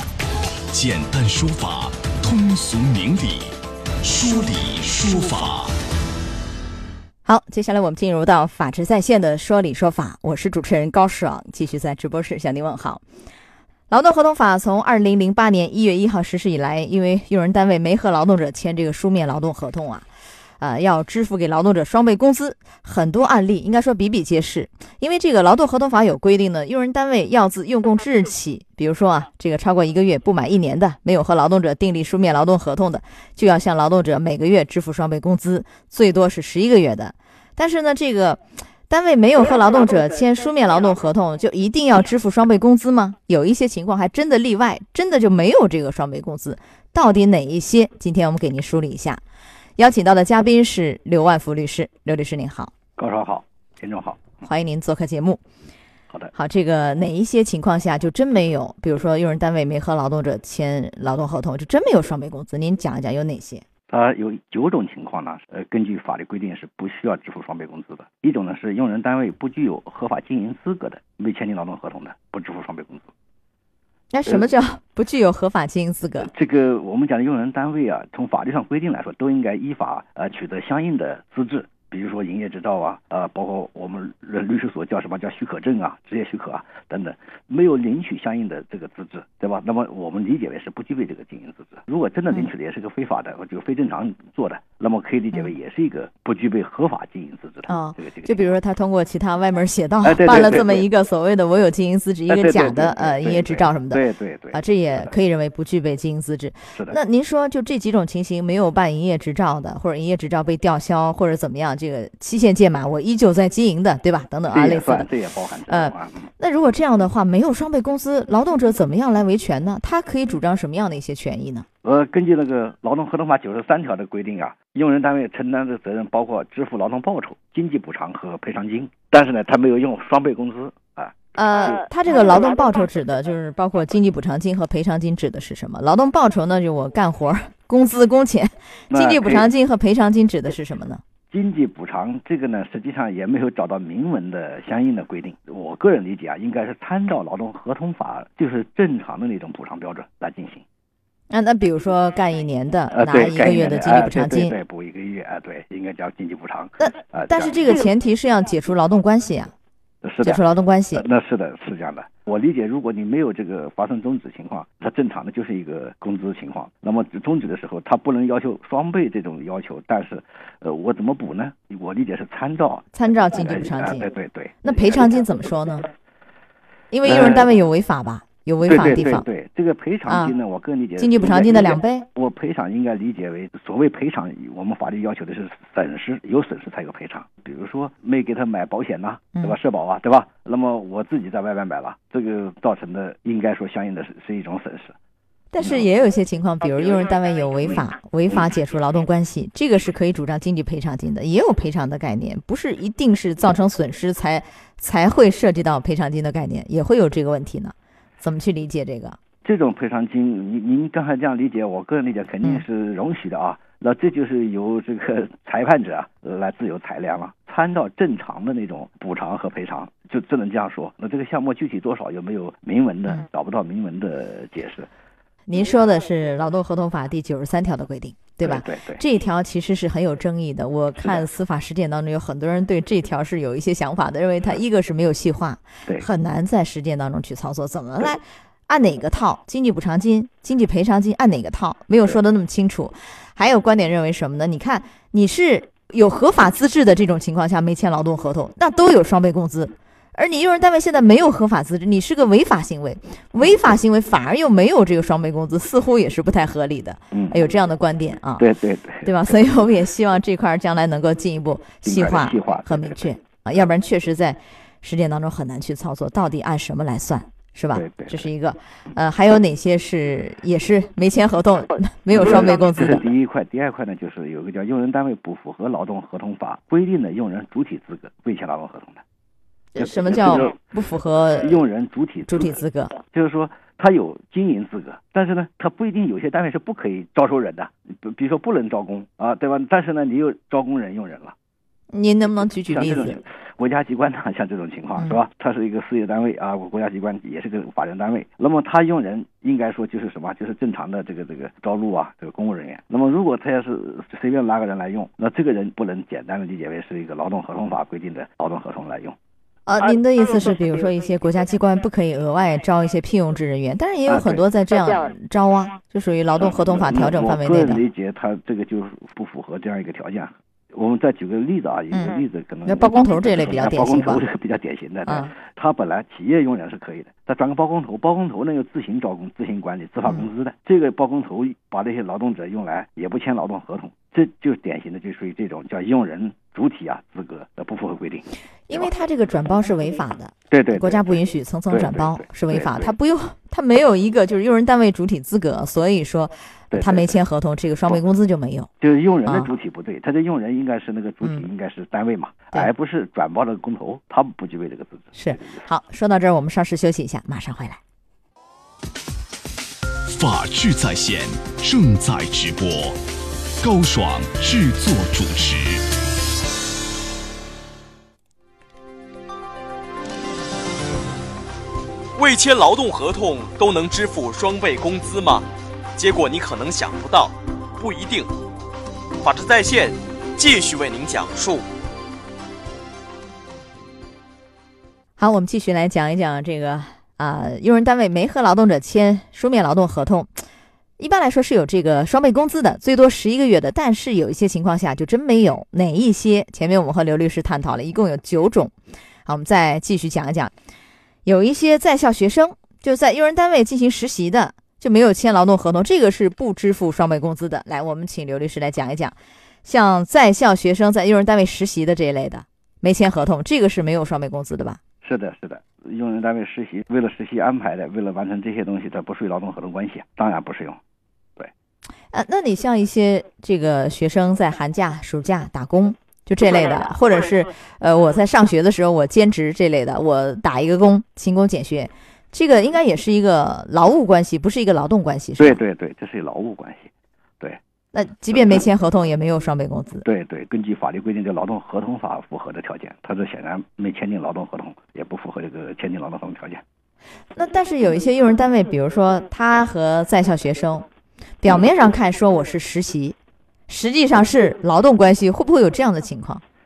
简单说法，通俗明理，说理说法。好，接下来我们进入到法治在线的说理说法，我是主持人高爽，继续在直播室向您问好。劳动合同法从二零零八年一月一号实施以来，因为用人单位没和劳动者签这个书面劳动合同啊。呃，要支付给劳动者双倍工资，很多案例应该说比比皆是。因为这个劳动合同法有规定呢，用人单位要自用工之日起，比如说啊，这个超过一个月不满一年的，没有和劳动者订立书面劳动合同的，就要向劳动者每个月支付双倍工资，最多是十一个月的。但是呢，这个单位没有和劳动者签书面劳动合同，就一定要支付双倍工资吗？有一些情况还真的例外，真的就没有这个双倍工资。到底哪一些？今天我们给您梳理一下。邀请到的嘉宾是刘万福律师，刘律师您好，高超好，听众好，欢迎您做客节目。好的，好，这个哪一些情况下就真没有？比如说用人单位没和劳动者签劳动合同，就真没有双倍工资？您讲一讲有哪些？啊，有九种情况呢，呃，根据法律规定是不需要支付双倍工资的。一种呢是用人单位不具有合法经营资格的，没签订劳动合同的，不支付双倍工资。那什么叫 不具有合法经营资格？这个我们讲的用人单位啊，从法律上规定来说，都应该依法呃取得相应的资质。比如说营业执照啊，啊，包括我们律师所叫什么叫许可证啊、职业许可啊等等，没有领取相应的这个资质，对吧？那么我们理解为是不具备这个经营资质。如果真的领取的也是个非法的，就非正常做的，那么可以理解为也是一个不具备合法经营资质的。啊，这个这个。就比如说他通过其他歪门邪道办了这么一个所谓的我有经营资质，一个假的呃营业执照什么的对对对啊，这也可以认为不具备经营资质。是的。那您说，就这几种情形，没有办营业执照的，或者营业执照被吊销，或者怎么样，这个期限届满，我依旧在经营的，对吧？等等啊，类似的。这也包含。嗯那如果这样的话，没有双倍工资，劳动者怎么样来维权呢？他可以主张什么样的一些权益呢？呃，根据那个《劳动合同法》九十三条的规定啊，用人单位承担的责任包括支付劳动报酬、经济补偿和赔偿金，但是呢，他没有用双倍工资啊。呃，他这个劳动报酬指的就是包括经济补偿金和赔偿金指的是什么？劳动报酬呢，就我干活工资工钱，经济补偿金和赔偿金指的是什么呢？经济补偿这个呢，实际上也没有找到明文的相应的规定。我个人理解啊，应该是参照劳动合同法，就是正常的那种补偿标准来进行。那那比如说干一年的呃，拿，一个月的经济补偿金，对补一个月啊，对，应该叫经济补偿。那啊，但是这个前提是要解除劳动关系啊，是的解除，劳动关系呃。那是的，是这样的。我理解，如果你没有这个发生终止情况，它正常的就是一个工资情况。那么终止的时候，它不能要求双倍这种要求，但是，呃，我怎么补呢？我理解是参照参照经济补偿啊金对对对。那赔偿金怎么说呢？因为呃用人单位有违法吧，有违法的地方。啊对，这个赔偿金呢，我个人理解经济补偿金的两倍。我赔偿应该理解为所谓赔偿，我们法律要求的是损失，有损失才有赔偿。比如说没给他买保险呐、对吧？嗯社保啊，对吧？那么我自己在外面买了，这个造成的应该说相应的是是一种损失。但是也有一些情况，比如用人单位有违法，违法解除劳动关系，这个是可以主张经济赔偿金的，也有赔偿的概念，不是一定是造成损失才才会涉及到赔偿金的概念，也会有这个问题呢。怎么去理解这个？这种赔偿金，您您刚才这样理解，我个人理解肯定是容许的啊。那这就是由这个 裁判者啊来自由裁量了，参照正常的那种补偿和赔偿，就只能这样说。那这个项目具体多少有没有明文的嗯？找不到明文的解释，您说的是《劳动合同法》第九十三条的规定，对吧？对对对。这一条其实是很有争议的。我看司法实践当中有很多人对这条是有一些想法的，认为它一个是没有细化，对很难在实践当中去操作。怎么来按哪个套？经济补偿金、经济赔偿金按哪个套？没有说的那么清楚。还有观点认为什么呢？你看你是有合法资质的这种情况下没签劳动合同，那都有双倍工资。而你用人单位现在没有合法资质，你是个违法行为，违法行为反而又没有这个双倍工资，似乎也是不太合理的。嗯，有这样的观点啊，对对对，对吧？所以我们也希望这块儿将来能够进一步细化细化和明确啊，要不然确实在实践当中很难去操作，到底按什么来算，是吧对对？这是一个，呃，还有哪些是也是没签合同、没有双倍工资的？第一块，第二块呢，就是有个叫用人单位不符合劳动合同法规定的用人主体资格未签劳动合同的，这什么叫不符合用人主体主体资格，就是说他有经营资格，但是呢，他不一定有些单位是不可以招收人的，比比如说不能招工啊，对吧？但是呢，你又招工人用人了。您能不能举举例子？国家机关呢，像这种情况嗯是吧？它是一个事业单位啊，国家机关也是个法人单位。那么他用人应该说就是什么？就是正常的这个这个招录啊，这个公务人员。那么如果他要是随便拉个人来用，那这个人不能简单的理解为是一个劳动合同法规定的劳动合同来用。呃，您的意思是，比如说一些国家机关不可以额外招一些聘用制人员，但是也有啊很多在这样招啊，就属于劳动合同法调整范围内的我个人。理解，他这个就是不符合这样一个条件。我们再举个例子啊，一个嗯例子可能那包工头这类比较典型吧包工头这个比较典型的，嗯他本来企业用人是可以的，他转个包工头，包工头呢又自行招工、自行管理、自发工资的，这个包工头把这些劳动者用来也不签劳动合同，这就是典型的就属于这种叫用人主体啊资格的不符合规定。因为他这个转包是违法的，对对，国家不允许层层转包是违法，他不用，他没有一个就是用人单位主体资格，所以说他没签合同，这个双倍工资就没有。就是用人的啊主体不对，他的用人应该是那个主体嗯应该是单位嘛，而不是转包的工头，他不具备这个资质。是好，说到这儿，我们稍事休息一下，马上回来。法治在线正在直播，高爽制作主持。未签劳动合同都能支付双倍工资吗？结果你可能想不到，不一定。法治在线继续为您讲述。好，我们继续来讲一讲这个啊、用人单位没和劳动者签书面劳动合同，一般来说是有这个双倍工资的，最多十一个月的，但是有一些情况下就真没有。哪一些？前面我们和刘律师探讨了，一共有九种。好，我们再继续讲一讲，有一些在校学生就在用人单位进行实习的，就没有签劳动合同，这个是不支付双倍工资的。来，我们请刘律师来讲一讲，像在校学生在用人单位实习的这一类的，没签合同，这个是没有双倍工资的吧？是的，是的，用人单位实习，为了实习安排的，为了完成这些东西，它不属于劳动合同关系，当然不适用。啊，那你像一些这个学生在寒假、暑假打工，就这类的，或者是呃我在上学的时候我兼职这类的，我打一个工，勤工俭学，这个应该也是一个劳务关系，不是一个劳动关系，是吧？对对对，这是劳务关系。对那即便没签合同，也没有双倍工资。对对，根据法律规定，这劳动合同法符合的条件，他这显然没签订劳动合同，也不符合这个签订劳动合同条件。那但是有一些用人单位，比如说他和在校学生，表面上看说我是实习，实际上是劳动关系，会不会有这样的情况？